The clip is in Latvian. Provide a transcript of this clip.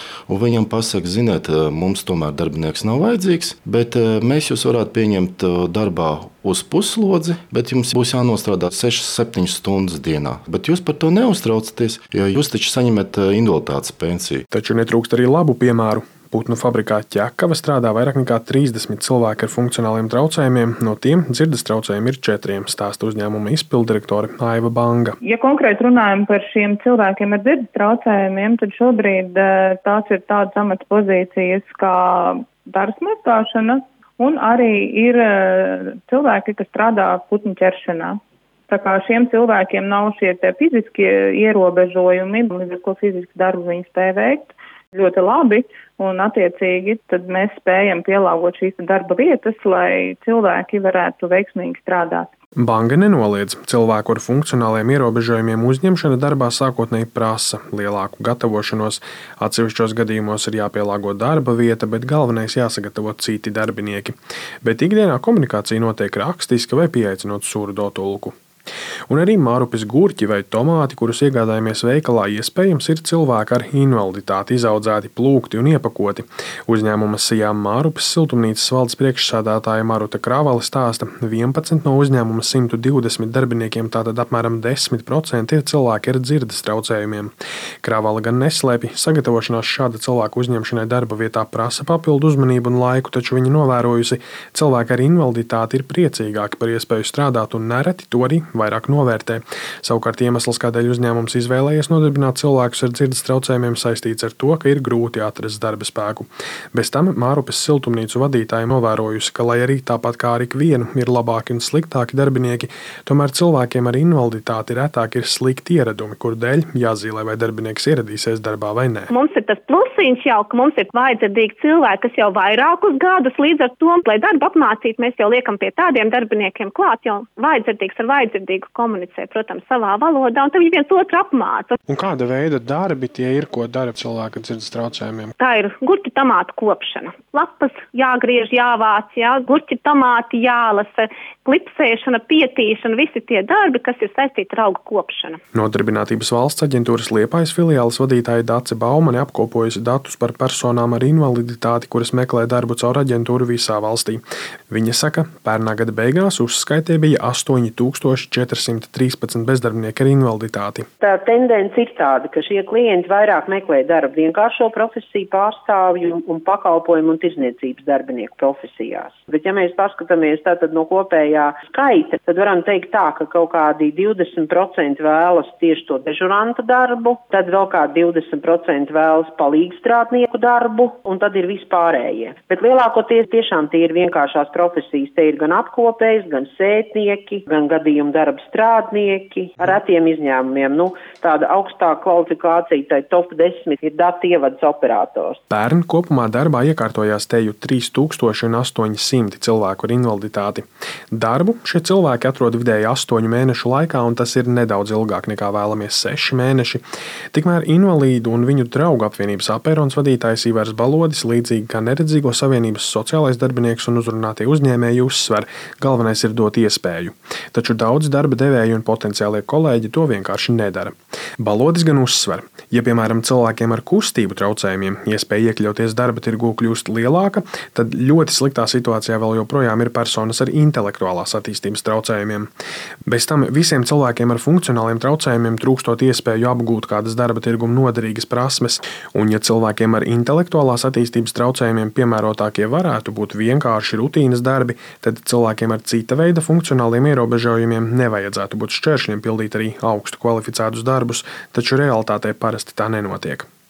un viņam pasaka, ziniet, mums tomēr darbinieks nav vajadzīgs, bet eh, mēs jūs varētu pieņemt eh, darbā uz puslodzi, bet jums būs jānostrādā 6-7 stundas dienā. Bet jūs par to neuztraucaties, jo jūs taču saņemat eh, invaliditātes pensiju. Taču netrūkst arī labu piemēru. Putnu fabrikā ķekava strādā vairāk nekā 30 cilvēki ar funkcionāliem traucējumiem, no tiem dzirdes traucējumi ir četriem, stāsta uzņēmuma izpildirektore Aiva Banga. Ja konkrēti runājam par šiem cilvēkiem ar dzirdes traucējumiem, tad šobrīd eh, tās ir tādas amatpozīcijas kā darbsmētāšana un arī ir eh, cilvēki, kas strādā putnu ķeršanā. Tā kā šiem cilvēkiem nav šie fiziskie ierobežojumi, līdz ar ko fizisku darbu viņi spēj veikt ļoti labi, un attiecīgi tad mēs spējam pielāgot šīs darba vietas, lai cilvēki varētu veiksmīgi strādāt. Banka nenoliedz, cilvēku ar funkcionāliem ierobežojumiem uzņemšana darbā sākotnēji prasa lielāku gatavošanos. Atsevišķos gadījumos ir jāpielāgo darba vieta, bet galvenais jāsagatavo citi darbinieki. Bet ikdienā komunikācija notiek rakstiski vai pieaicinot surdo tulku. Un arī mārupes gurķi vai tomāti, kurus iegādājamies veikalā, iespējams ir cilvēki ar invaliditāti, izaudzēti, plūkti un iepakoti. Uzņēmuma Sijām Mārupes siltumnīcas valdes priekšsādātāja Maruta Krāvale stāsta, 11 no uzņēmuma 120 darbiniekiem, tātad apmēram 10% ir cilvēki ar dzirdes traucējumiem. Krāvale gan neslēpj, sagatavošanās šāda cilvēku uzņemšanai darba vietā prasa papildu uzmanību un laiku, taču viņa novērojusi, cilvēki ar invaliditāti ir priecīgāki par iespēju strādāt un nereti to arī vairāk novērtē. Savukārt iemesls, kādēļ uzņēmums izvēlējies nodarbināt cilvēkus ar dzirdes traucējumiem, saistīts ar to, ka ir grūti atrast darba spēku. Bez tam Mārupes siltumnīcu vadītāja novērojusi, ka, lai arī tāpat kā ar ikvienu ir labāki un sliktāki darbinieki, tomēr cilvēkiem ar invaliditāti retāk ir slikti ieradumi, kur dēļ jāzīmē, vai darbinieks ieradīsies darbā vai nē. Mums ir tas plusiņš jau, ka mums ir vajadzīgi cilvēki, kas jau vairākus gadus līdz ar to, lai darbu apmācītu, mēs jau liekam pie tādiem darbiniekiem klāt, jau vajadzīgs ar vajadzīgu komunicē, protams, savā valodā, un tad viņi viens otru apmāca. Un kāda veida darbi tie ir, ko dara cilvēki dzirdes traucējumiem? Tā ir gurķu tomātu kopšana. Lapas jāgriež, jāvāc, jā, gurķu tomāti jālasa, klipsēšana, pietīšana, visi tie darbi, kas ir saistīti ar augu kopšanu. Nodarbinātības valsts aģentūras Liepājas filiāles vadītāja Dace Baumane apkopojusi datus par personām ar invaliditāti, kuras meklē darbu caur aģentūru visā valstī. Viņa saka, pērnā gada beigās uzskaitē bija 8000 413 bezdarbnieki ar invaliditāti. Tā tendence ir tāda, ka šie klienti vairāk meklē darbu vienkāršo profesiju pārstāvju un pakalpojumu un tirzniecības darbinieku profesijās. Bet ja mēs paskatāmies tātad no kopējā skaita, tad varam teikt tā, ka kaut kādi 20% vēlas tieši to dežuranta darbu, tad vēl kādi 20% vēlas palīgstrādnieku darbu un tad ir vispārējie. Bet lielākoties tiešām tie ir vienkāršās profesijas. Te ir gan apkopējs, gan sētnieki, gan gadījumu darba strādnieki ar retiem izņēmumiem. Nu, tāda augstāka kvalifikācija, tai top 10 ir datu ievads operators. Pērn kopumā darbā iekārtojās teju 3800 cilvēku ar invaliditāti. Darbu šie cilvēki atrod vidēji 8 mēnešu laikā, un tas ir nedaudz ilgāk nekā vēlamies 6 mēneši. Tikmēr invalīdu un viņu draugu apvienības apērons vadītājs Ivars Balodis, līdzīgi kā Neredzīgo savienības sociālais darbinieks un uzrunātie uzņēmēji uzsver, galvenais ir dot iespēju. Taču daudz darba devēju un potenciālie kolēģi to vienkārši nedara. Balodis gan uzsver, ja piemēram cilvēkiem ar kustību traucējumiem iespēja iekļauties darba tirgū kļūst lielāka, tad ļoti sliktā situācijā vēl joprojām ir personas ar intelektuālās attīstības traucējumiem. Bez tam visiem cilvēkiem ar funkcionāliem traucējumiem trūkstot iespēju apgūt kādas darba tirguma noderīgas prasmes, un ja cilvēkiem ar intelektuālās attīstības traucējumiem piemērotākie varētu būt vienkārši rutīnas darbi, tad cilvēkiem ar cita veida funkcionāliem ierobežojumiem nevajadzētu būt šķēršļiem pildīt arī augstu kvalificētus darbus, taču realitātē parasti tā nenotiek.